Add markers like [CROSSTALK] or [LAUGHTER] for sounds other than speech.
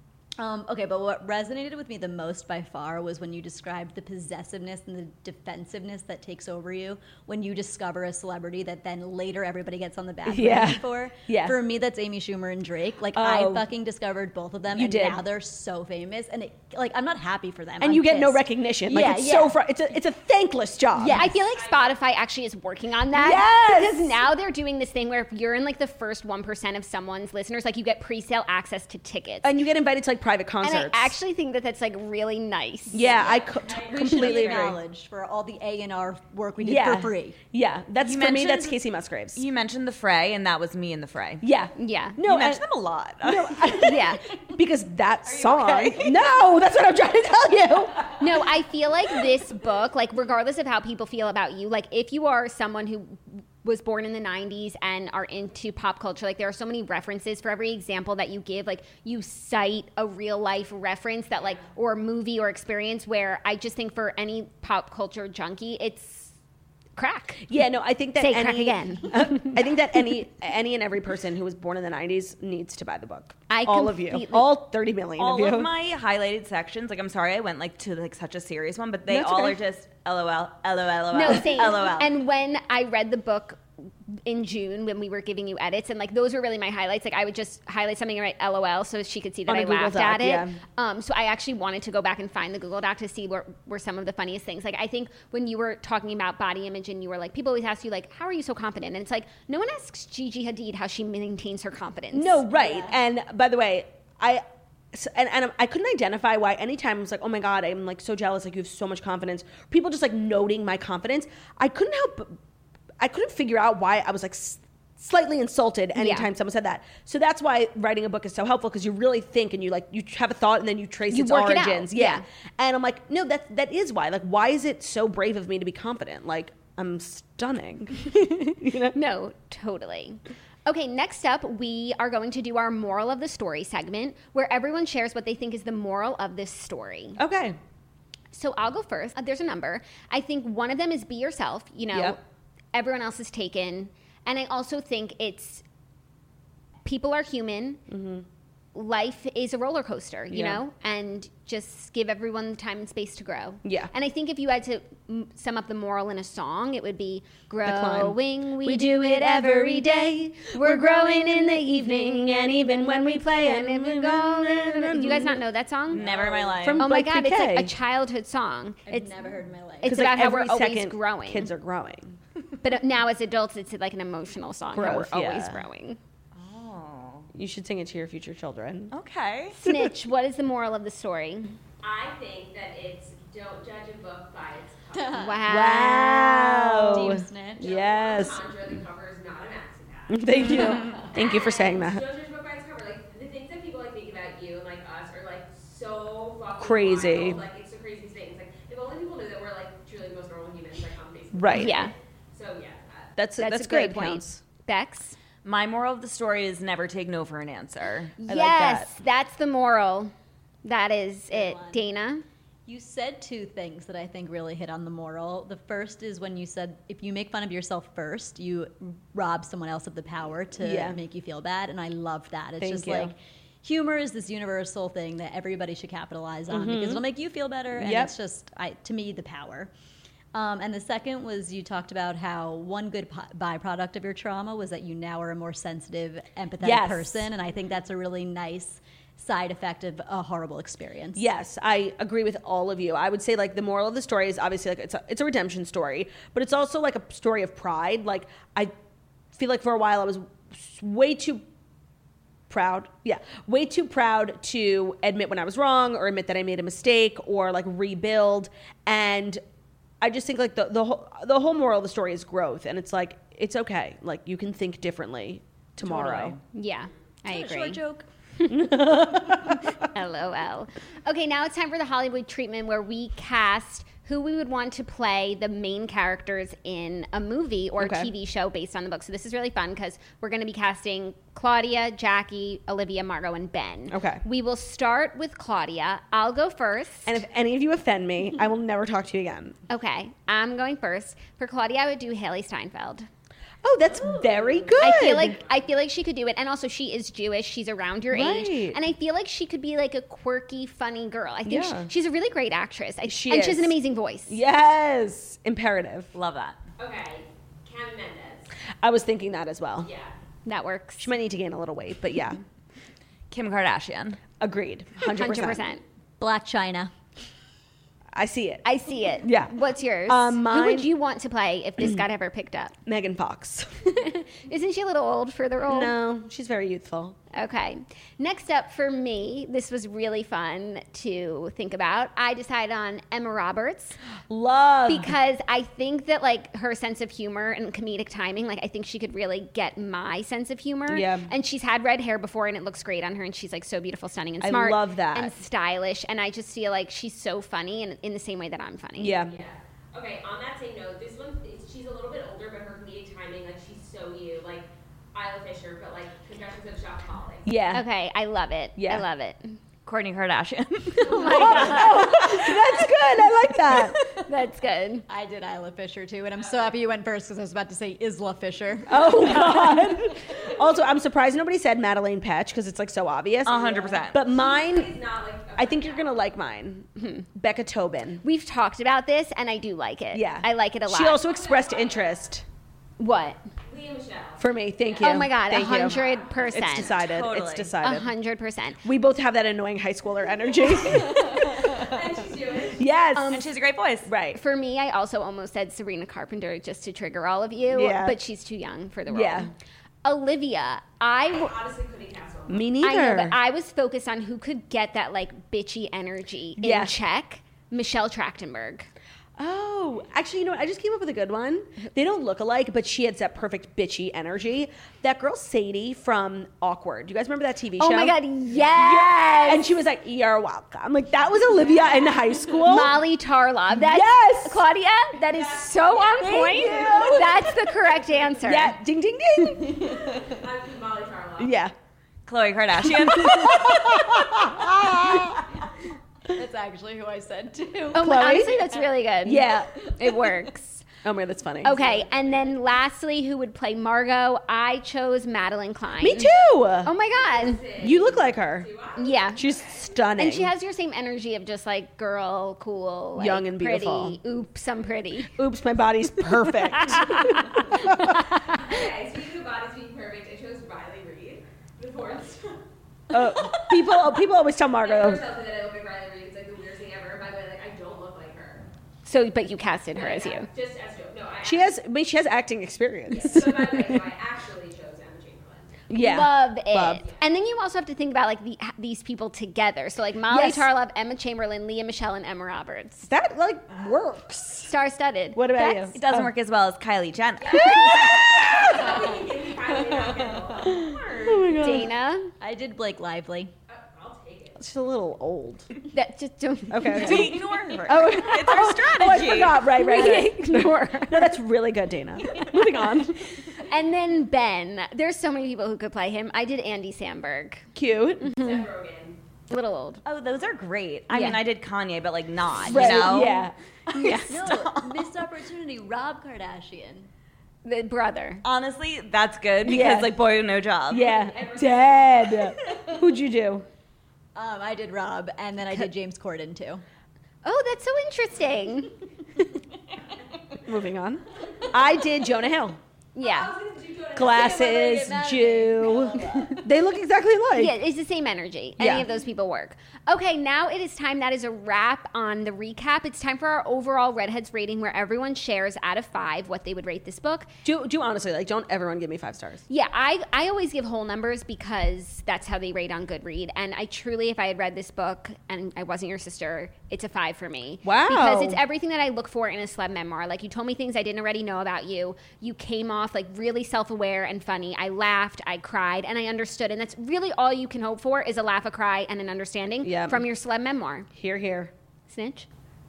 Um, okay, but what resonated with me the most by far was when you described the possessiveness and the defensiveness that takes over you when you discover a celebrity that then later everybody gets on the back Yeah. burner for. Yeah. For me, that's Amy Schumer and Drake. Like Oh. I fucking discovered both of them, You and did. now they're so famous, and it, like I'm not happy for them. And I'm you get no pissed. recognition. Like Yeah, it's yeah. so fr- it's a it's a thankless job. Yeah, I feel like Spotify actually is working on that. Yes! Because now they're doing this thing where if you're in like the first 1% of someone's listeners, like you get pre sale access to tickets. and you get invited to like private concerts. and I actually think that that's like really nice. Yeah, I co- t- We should be completely agree. acknowledged for all the A and R work we did for free. Yeah, that's You for me. That's mentioned- Casey Musgraves. You mentioned the fray, and that was me in the fray. yeah, Yeah. No, you mentioned and- them a lot. [LAUGHS] Yeah. because that song. No, that's what I'm trying to tell you. No, I feel like this book, like regardless of how people feel about you, like if you are someone who was born in the 90s and are into pop culture, like there are so many references for every example that you give, like you cite a real life reference that like or movie or experience where I just think for any pop culture junkie, it's crack. Yeah, no, I think that Say any, crack again. [LAUGHS] I think that any any and every person who was born in the '90s needs to buy the book. I all of you, completely- all 30 million all of you. of my highlighted sections like i'm sorry i went like to like such a serious one but they That's all okay. are just lol lol lol No, same. lol And when I read the book in June when we were giving you edits, and like those were really my highlights. Like I would just highlight something and write LOL so she could see that On a I Google laughed Doc, at it. yeah. Um, so I actually wanted to go back and find the Google Doc to see what were some of the funniest things. Like I think when you were talking about body image and you were like, people always ask you like, how are you so confident? And it's like no one asks Gigi Hadid how she maintains her confidence. No, right. And by the way, I s- and, and I couldn't identify why anytime I was like, oh my god, I'm like so jealous. Like you have so much confidence. People just like noting my confidence. I couldn't help. I couldn't figure out why I was like. s- Slightly insulted anytime someone said that, so that's why writing a book is so helpful because you really think and you like you have a thought and then you trace You its work it out, origins. yeah. and I'm like, no, that that is why. Like, why is it so brave of me to be confident? Like, I'm stunning. [LAUGHS] [LAUGHS] No, totally. Okay, next up, we are going to do our moral of the story segment where everyone shares what they think is the moral of this story. okay, So I'll go first. Uh, There's a number. I think one of them is be yourself. You know, Yep. everyone else is taken. And I also think it's people are human. Life is a roller coaster, you Yeah. know, and just give everyone the time and space to grow. Yeah. And I think if you had to mm, sum up the moral in a song, it would be climb. growing. We, do it every day. We're growing in the evening, and even when we play, and if we go. Do you guys not know that song? never in my life From- Oh my like god, it's PK. like a childhood song. I've it's never heard in my life. it's because like about how every we're always second growing. kids are growing. But uh, now as adults, it's like an emotional song. that Growth, we're always yeah. growing. Oh. You should sing it to your future children. Oh. Okay. [LAUGHS] Snitch, what is the moral of the story? I think that it's don't judge a book by its cover. Wow. Wow. Deep snitch. Yes. Conjure the cover is not an [LAUGHS] accident. Thank [LAUGHS] you. Thank you for saying that. Don't judge a book by its cover. Like the things that people like think about you and like us are like so fucking Crazy. wild. Like it's the craziest things. Like if only people knew that we're like truly the most normal humans like on Facebook. Right. Yeah. So yeah. that- That's That's, that's, a great good. point. Counts. Bex? My moral of the story is never take no for an answer. Yes, like that. that's the moral. That is it. one. Dana? You said two things that I think really hit on the moral. The first is when you said if you make fun of yourself first, you rob someone else of the power to Yeah. make you feel bad. And I loved that. It's Thank just you. like humor is this universal thing that everybody should capitalize on because it'll make you feel better. And Mm-hmm. Yep. it's just, I, to me, the power. Um, and the second was you talked about how one good po- byproduct of your trauma was that you now are a more sensitive, empathetic Yes. person. And I think that's a really nice side effect of a horrible experience. Yes, I agree with all of you. I would say like the moral of the story is obviously like it's a, it's a redemption story, but it's also like a story of pride. Like I feel like for a while I was way too proud. Yeah, way too proud to admit when I was wrong or admit that I made a mistake or like rebuild. And I just think like the the whole the whole moral of the story is growth, and it's like it's okay. Like you can think differently tomorrow. Yeah, I Not a agree. Short joke. LOL. Okay, now it's time for the Hollywood treatment where we cast who we would want to play the main characters in a movie or Okay. TV show based on the book. So this is really fun because we're going to be casting Claudia, Jackie, Olivia, Margot, and Ben. Okay. We will start with Claudia. I'll go first. And if any of you offend me, I will never talk to you again. okay, I'm going first. For Claudia, I would do Haley Steinfeld. Oh, that's very good. I feel like I feel like she could do it, and also she is Jewish. She's around your age, Right. and I feel like she could be like a quirky, funny girl. I think Yeah. she, she's a really great actress. I, She and she has an is. amazing voice. Yes, imperative. Love that. Okay. Cam Mendes. I was thinking that as well. Yeah. That works. She might need to gain a little weight, but Mm-hmm. yeah, Kim Kardashian. agreed. 100%. Hundred percent. Black China. I see it. I see it. Yeah. What's yours? Um, Who mine- would you want to play if this got ever picked up? [LAUGHS] Megan Fox. Isn't she a little old for the role? no, she's very youthful. Okay. Next up for me, this was really fun to think about. I decide on Emma Roberts. Love. because I think that like her sense of humor and comedic timing, like I think she could really get my sense of humor. Yeah. And she's had red hair before, and it looks great on her, and she's like so beautiful, stunning, and I smart. love that. and stylish. And I just feel like she's so funny, and in the same way that I'm funny. yeah. Yeah. Okay, on that same note, this one, is- she's a little bit older, but her comedic timing, like, she's so you. Like, Isla Fisher, but, like, Confessions of a Shopaholic. Yeah. Okay, I love it. Yeah. I love it. [LAUGHS] Courtney Kardashian. [LAUGHS] [LAUGHS] That's good. I [LAUGHS] like that. That's good. I did Isla Fisher too, and I'm so happy you went first because I was about to say Isla Fisher. Oh, God. also, I'm surprised nobody said Madeline Petch because it's like so obvious. 100%. But mine, It's not like. a- I think you're going to like mine. Mm-hmm. Becca Tobin. We've talked about this, and I do like it. Yeah. I like it a lot. She also expressed interest what? Leah Michelle. for me. Thank you. Oh my God, a Thank you. hundred percent. It's decided. It's Totally. A decided. hundred percent. We both have that annoying high schooler [LAUGHS] energy. And she's Jewish. yes. and she's a great voice. right. For me, I also almost said Serena Carpenter just to trigger all of you, Yeah. but she's too young for the role. Yeah. Olivia, I, w- Honestly, couldn't cast one. Me I neither. know, but I was focused on who could get that like bitchy energy in Yeah. check. Michelle Trachtenberg. oh, actually, you know what? I just came up with a good one. They don't look alike, but she has that perfect bitchy energy. That girl Sadie from Awkward. You guys remember that TV show? Oh my god, yes. Yes. And she was like, "You're welcome." Like that was Olivia [LAUGHS] in high school. Molly Tarlov. That's Yes. Claudia, that is so on Thank point. you. That's the correct answer. Yeah. Ding ding [LAUGHS] ding. I'm Molly Charlotte. yeah. Chloe Kardashian. [LAUGHS] That's actually who I said too. Oh, my- Chloe? honestly, that's really good. Yeah. It [LAUGHS] works. Oh my, that's funny. Okay, and then lastly, who would play Margot? I chose Madeline Klein. Me too. Oh my you look like her. god. Yeah. She's stunning. and she has your same energy of just like girl, cool, like, Young and pretty. beautiful. Oops, I'm pretty. Oops, my body's [LAUGHS] perfect. Okay, speaking of bodies being perfect, I chose Riley Reed, the fourth. Oh, people, people always tell Everyone Margot. tells me that I look like Riley Reed. It's like the weirdest thing ever. By the way, like I don't look like her. So, but you casted her as Yeah, you. Just as you. No, I, She has, I mean, she has acting experience. [LAUGHS] So by the way, I actually chose Emma Chamberlain. Yeah, Love it. Love. And then you also have to think about like the, these people together. So like Molly Yes. Tarlov, Emma Chamberlain, Leah Michelle, and Emma Roberts. That like works. Star studded. What about you? It doesn't work as well as Kylie [LAUGHS] Jenner. [LAUGHS] Oh Dana? I did Blake Lively. Uh, She's a little old. That just don't [LAUGHS] Okay. We [LAUGHS] ignore her. It's our Oh, I strategy. forgot. Right, right, right. [LAUGHS] ignore. No, that's really good, Dana. [LAUGHS] Moving on. and then Ben. There's so many people who could play him. I did Andy Samberg. Cute. A little old. oh, those are great. I mean, Yeah. I did Kanye, but like not, Right, you know? [LAUGHS] Yeah. No, missed opportunity. Rob Kardashian. The brother. Honestly, that's good because Yeah. like boy, no job. Yeah. [LAUGHS] Dead. Who'd you do? Um, I did Rob, and then I did James Corden too. Oh, that's so interesting. Moving on. I did Jonah Hill. Yeah. Glasses, Jew. They look exactly alike. Yeah, it's the same energy. Any Yeah. of those people work. Okay, now it is time. That is a wrap on the recap. It's time for our overall Redheads rating where everyone shares out of five what they would rate this book. Do, do honestly, like, don't everyone give me five stars. Yeah, I, I always give whole numbers because that's how they rate on Goodread. And I truly, if I had read this book and I wasn't your sister, it's a five for me. Wow. Because it's everything that I look for in a celeb memoir. Like, you told me things I didn't already know about you. You came off like really self aware and funny. I laughed, I cried, and I understood. And that's really all you can hope for is a laugh, a cry, and an understanding Yep. from your celeb memoir. Here, here. Snitch?